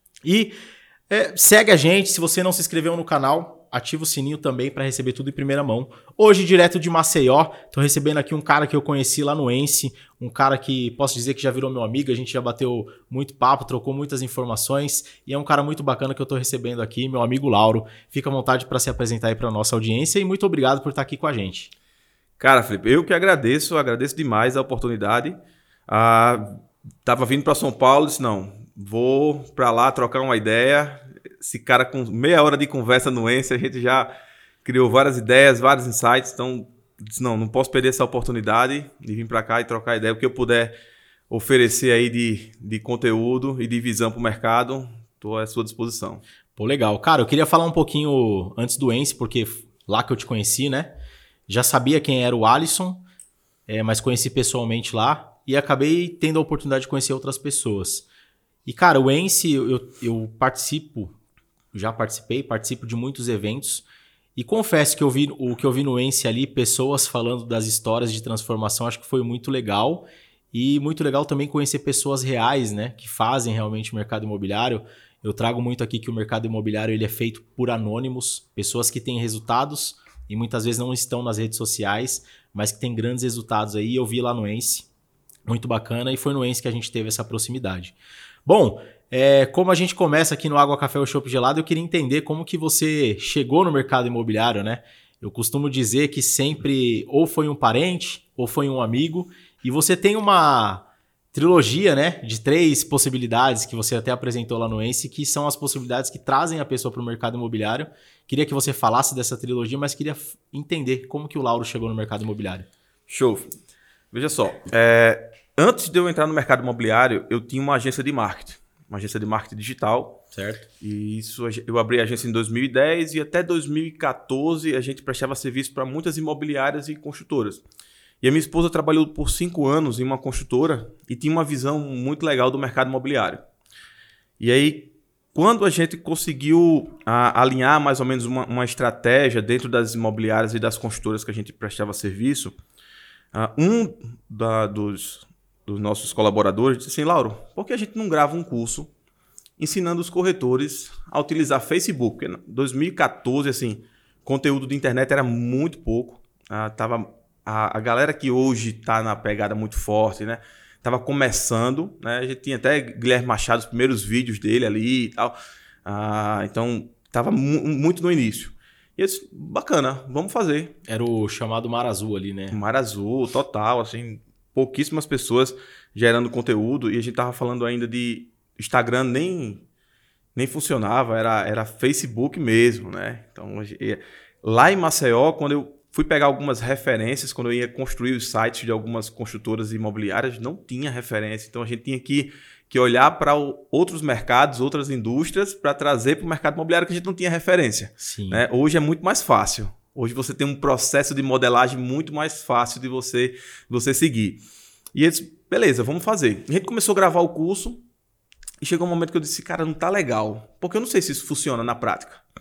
E é, segue a gente, se você não se inscreveu no canal, ativa o sininho também para receber tudo em primeira mão. Hoje, direto de Maceió, tô recebendo aqui um cara que eu conheci lá no Ence, um cara que posso dizer que já virou meu amigo, a gente já bateu muito papo, trocou muitas informações e é um cara muito bacana que eu tô recebendo aqui, meu amigo Lauro. Fica à vontade para se apresentar aí para nossa audiência e muito obrigado por estar aqui com a gente. Cara, Felipe, eu que agradeço, agradeço demais a oportunidade. Ah, tava vindo para São Paulo, disse não, vou para lá trocar uma ideia, esse cara com meia hora de conversa no Ence, a gente já criou várias ideias, vários insights, então disse, não, não posso perder essa oportunidade de vir para cá e trocar ideia, o que eu puder oferecer aí de, de conteúdo e de visão para o mercado, estou à sua disposição. Pô, legal. Cara, eu queria falar um pouquinho antes do Ence, porque lá que eu te conheci, né? Já sabia quem era o Alisson, é, mas conheci pessoalmente lá e acabei tendo a oportunidade de conhecer outras pessoas. E, cara, o Ence, eu, eu participo já participei, participo de muitos eventos e confesso que eu vi o que eu vi no Ence ali, pessoas falando das histórias de transformação, acho que foi muito legal. E muito legal também conhecer pessoas reais, né, que fazem realmente o mercado imobiliário. Eu trago muito aqui que o mercado imobiliário ele é feito por anônimos, pessoas que têm resultados e muitas vezes não estão nas redes sociais, mas que têm grandes resultados aí. Eu vi lá no Ence, muito bacana, e foi no Ence que a gente teve essa proximidade. Bom, é, como a gente começa aqui no Água Café ou Chopp Gelado, eu queria entender como que você chegou no mercado imobiliário, né? Eu costumo dizer que sempre ou foi um parente ou foi um amigo e você tem uma trilogia, né, de três possibilidades que você até apresentou lá no Ence, que são as possibilidades que trazem a pessoa para o mercado imobiliário. Queria que você falasse dessa trilogia, mas queria entender como que o Lauro chegou no mercado imobiliário. Show. Veja só, é, antes de eu entrar no mercado imobiliário, eu tinha uma agência de marketing uma agência de marketing digital. Certo. E isso eu abri a agência em 2010 e até 2014 a gente prestava serviço para muitas imobiliárias e construtoras. E a minha esposa trabalhou por cinco anos em uma construtora e tinha uma visão muito legal do mercado imobiliário. E aí, quando a gente conseguiu a, alinhar mais ou menos uma, uma, estratégia dentro das imobiliárias e das construtoras que a gente prestava serviço, uh, um da, dos, dos nossos colaboradores, disse assim, Lauro, por que a gente não grava um curso ensinando os corretores a utilizar Facebook? Porque em 2014, assim, conteúdo de internet era muito pouco. Ah, tava, a, a galera que hoje está na pegada muito forte, né? Tava começando, né? A gente tinha até Guilherme Machado, os primeiros vídeos dele ali e tal. Ah, então, tava mu muito no início. E eu disse, bacana, vamos fazer. Era o chamado Mar Azul ali, né? Mar Azul, total, assim, pouquíssimas pessoas gerando conteúdo e a gente tava falando ainda de Instagram nem nem funcionava, era, era Facebook mesmo, né? Então, lá em Maceió, quando eu fui pegar algumas referências, quando eu ia construir os sites de algumas construtoras imobiliárias, não tinha referência. Então, a gente tinha que, que olhar para outros mercados, outras indústrias, para trazer para o mercado imobiliário que a gente não tinha referência. Sim. Né? Hoje é muito mais fácil. Hoje você tem um processo de modelagem muito mais fácil de você, você seguir. E eles, beleza, vamos fazer. A gente começou a gravar o curso e chegou um momento que eu disse, cara, não tá legal. Porque eu não sei se isso funciona na prática.